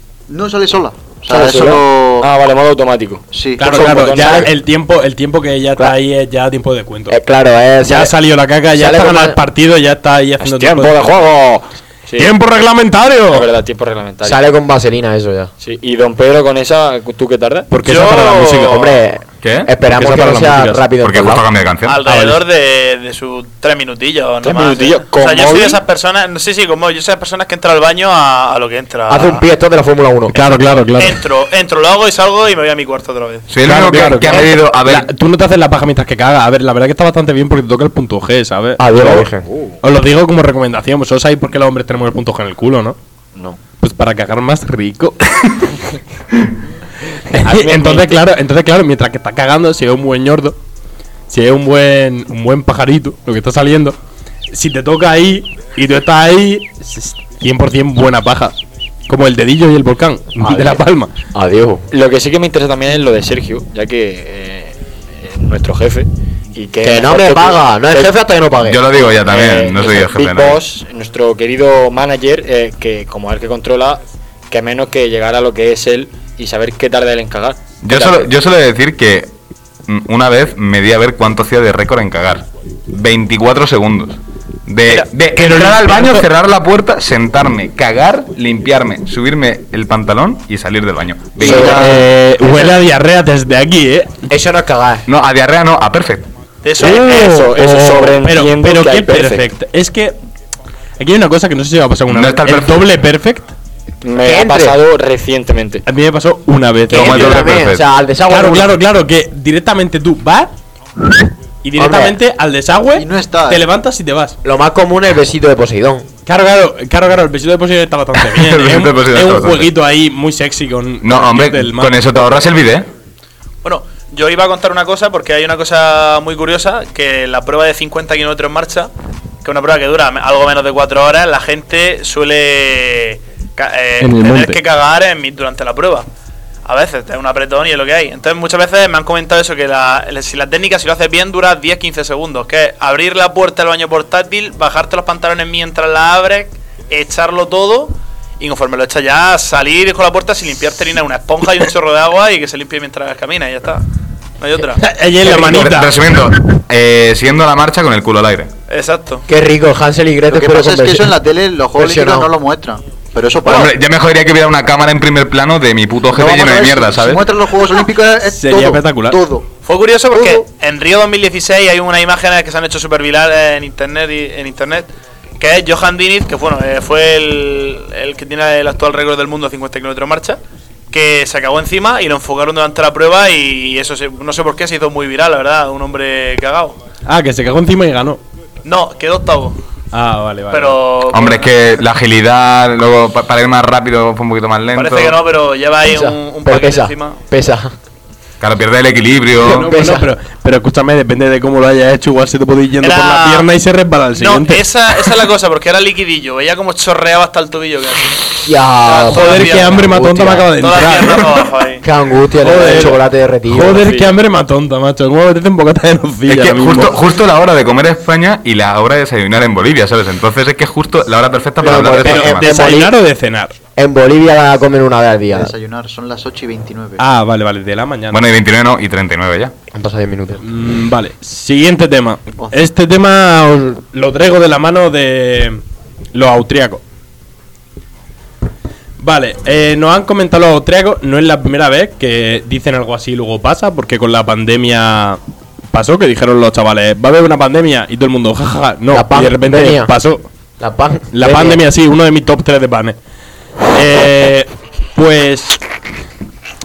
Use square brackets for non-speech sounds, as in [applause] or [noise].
No sale sola. O sea, ¿Sabes eso solo? lo- Ah, vale, modo automático. Sí. Claro, Son claro. botones. Ya el tiempo, el tiempo que ya está ahí es ya tiempo de cuento. Eh, claro, es. Ya ha salido la caca, ya sale está ganado como- el partido, ya está ahí haciendo ¡Es tiempo tiempo. de juego! Sí, ¡Tiempo Es reglamentario! verdad, tiempo reglamentario. Sale con vaselina eso ya. Sí, y don Pedro con esa, ¿tú qué tardas? Porque Yo- esa para la música. Hombre, [laughs] ¿Qué? esperamos Porque esa que para no la sea música. rápido. Porque en justo todos cambio lados. de canción. Alrededor de, de sus tres minutillos. Tres no más, minutillos, ¿eh? ¿con O sea, yo soy móvil? de esas personas. No sé si como yo soy de esas personas que entran al baño a, a lo que entra. Hace un pie esto de la Fórmula 1. Claro, claro, claro. Entro, entro, lo hago y salgo y me voy a mi cuarto otra vez. Soy el Claro, único que- claro, que, ha claro. medido. A ver, La- tú no te haces la paja mientras que cagas. A ver, la verdad que está bastante bien porque te toca el punto G, ¿sabes? Adiós, la Pero- Virgen. Os lo digo como recomendación, vosotros sabéis por qué los hombres tenemos el punto G en el culo, ¿no? No. Pues para cagar más rico. [laughs] A mí me entonces, miente. claro, entonces, claro, mientras que está cagando, si es un buen ñordo, si es un buen, un buen pajarito, lo que está saliendo, si te toca ahí y tú estás ahí, es 100% buena paja. Como el dedillo y el volcán de La Palma. Adiós. Lo que sí que me interesa también es lo de Sergio, ya que eh, es nuestro jefe. Y que, Que no mejor me tú- paga. No es que- jefe hasta que no pague. yo lo digo ya también. eh, no soy que el jefe Big de nadie. Boss, nuestro querido manager, eh, que como es el que controla, que menos que llegar a lo que es él y saber qué tarda él en cagar. Yo Qué solo, tarde. yo solo he de decir que mm, una vez medí a ver cuánto hacía de récord en cagar. 24 segundos. De, de entrar al baño, cerrar la puerta, sentarme, cagar, limpiarme, subirme el pantalón y salir del baño. Venga. Eso- Eh, huele a diarrea desde aquí, ¿eh? Eso no es cagar. No, a diarrea no, a perfect. Eso eh, eso, eso Pero, sobreentiendo Eh, oh, pero que hay qué perfect. perfect. Es que aquí hay una cosa que no sé si me ha pasado una No vez. está el el perfect. doble perfect Me Que ha entre. pasado recientemente. a mí me pasó una vez. Que Toma el yo doble también, perfecto. O sea, al desagüe. Claro, no- claro, claro, que directamente tú vas y directamente al desagüe Y no está, te eh. levantas y te vas. Lo más común es el besito de Poseidón. Claro, claro, claro, claro, el besito de posición está [laughs] bastante bien. El es besito un, de Poseidón es está un bastante. jueguito ahí muy sexy con. No, hombre, del mar. con eso te ahorras el vídeo, ¿eh? Bueno, yo iba a contar una cosa porque hay una cosa muy curiosa, que la prueba de 50 kilómetros en marcha, que es una prueba que dura me- algo menos de 4 horas, la gente suele ca- eh, En el tener monte. que cagar en mi- durante la prueba. A veces, es un apretón y es lo que hay. Entonces muchas veces me han comentado eso, que la, el- si la técnica, si lo haces bien, dura 10-15 segundos, que es abrir la puerta del baño portátil, bajarte los pantalones mientras la abres, echarlo todo. Y conforme lo echas ya, salir con la puerta sin limpiarte ni nada, una esponja y un chorro de agua y que se limpie mientras caminas y ya está. No hay otra. Ella en la manita. Re- Resumiendo, eh, siguiendo la marcha con el culo al aire. Exacto. Qué rico, Hansel y Gretel. Lo que pero pasa es con que eso en la versi- tele los juegos versionado. olímpicos no lo muestran. Pero eso para. Hombre, ya me jodería que hubiera una cámara en primer plano de mi puto No jefe vamos lleno a de ver, mierda, si- ¿sabes? Si muestran los juegos olímpicos es Sería todo, espectacular. Todo. Fue curioso porque Todo. en Río 2016 hay unas imágenes que se han hecho super virales en internet, y- en internet que es Johan Diniz, que bueno, eh, fue el, el que tiene el actual récord del mundo a 50 kilómetros de marcha, que se acabó encima y lo enfocaron durante la prueba y eso se- no sé por qué se hizo muy viral, la verdad, un hombre cagado. Ah, que se cagó encima y ganó. No, quedó octavo, Ah, vale, vale. pero... Hombre, es que la agilidad, luego pa- para ir más rápido fue un poquito más lento. Parece que no, pero lleva ahí Pesa, un, un pero paquete pesa, encima. pesa. Claro, pierde el No, equilibrio. no, bueno, pero, pero escúchame, depende de cómo lo hayas hecho. Igual se te puede ir yendo por la Era- pierna y se resbala el siguiente. No, esa, esa es la cosa, porque era liquidillo, veía como chorreaba hasta el tobillo. Que Ya, Joder, Joder, qué Todavía, hambre más tonta me acaba de toda la pierna para entrar. abajo ahí. Qué angustia Joder. el chocolate derretido. Joder, qué hambre más tonta, macho. ¿Cómo meterte un bocata de nocilla Es que ahora mismo? justo, justo la hora de comer en España y la hora de desayunar en Bolivia, ¿sabes? Entonces es que es justo la hora perfecta para Pero, hablar de pero, estos Eh, eh, temas. ¿Desayunar o de cenar? En Bolivia la comen una vez al A día. desayunar, son las 8 y 29. Ah, vale, vale, de la mañana. Bueno, y 29 no, y 39 ya. Han pasado 10 minutos. Mm, vale, siguiente tema. Oh. Este tema os lo traigo de la mano de los austriacos. Vale, eh, nos han comentado los austriacos, no es la primera vez que dicen algo así y luego pasa, porque con la pandemia pasó, que dijeron los chavales, va a haber una pandemia y todo el mundo, jajaja, no, La y de repente pandemia. pasó. La, pan La pandemia, sí, uno de mis top 3 de panes. Eh, pues.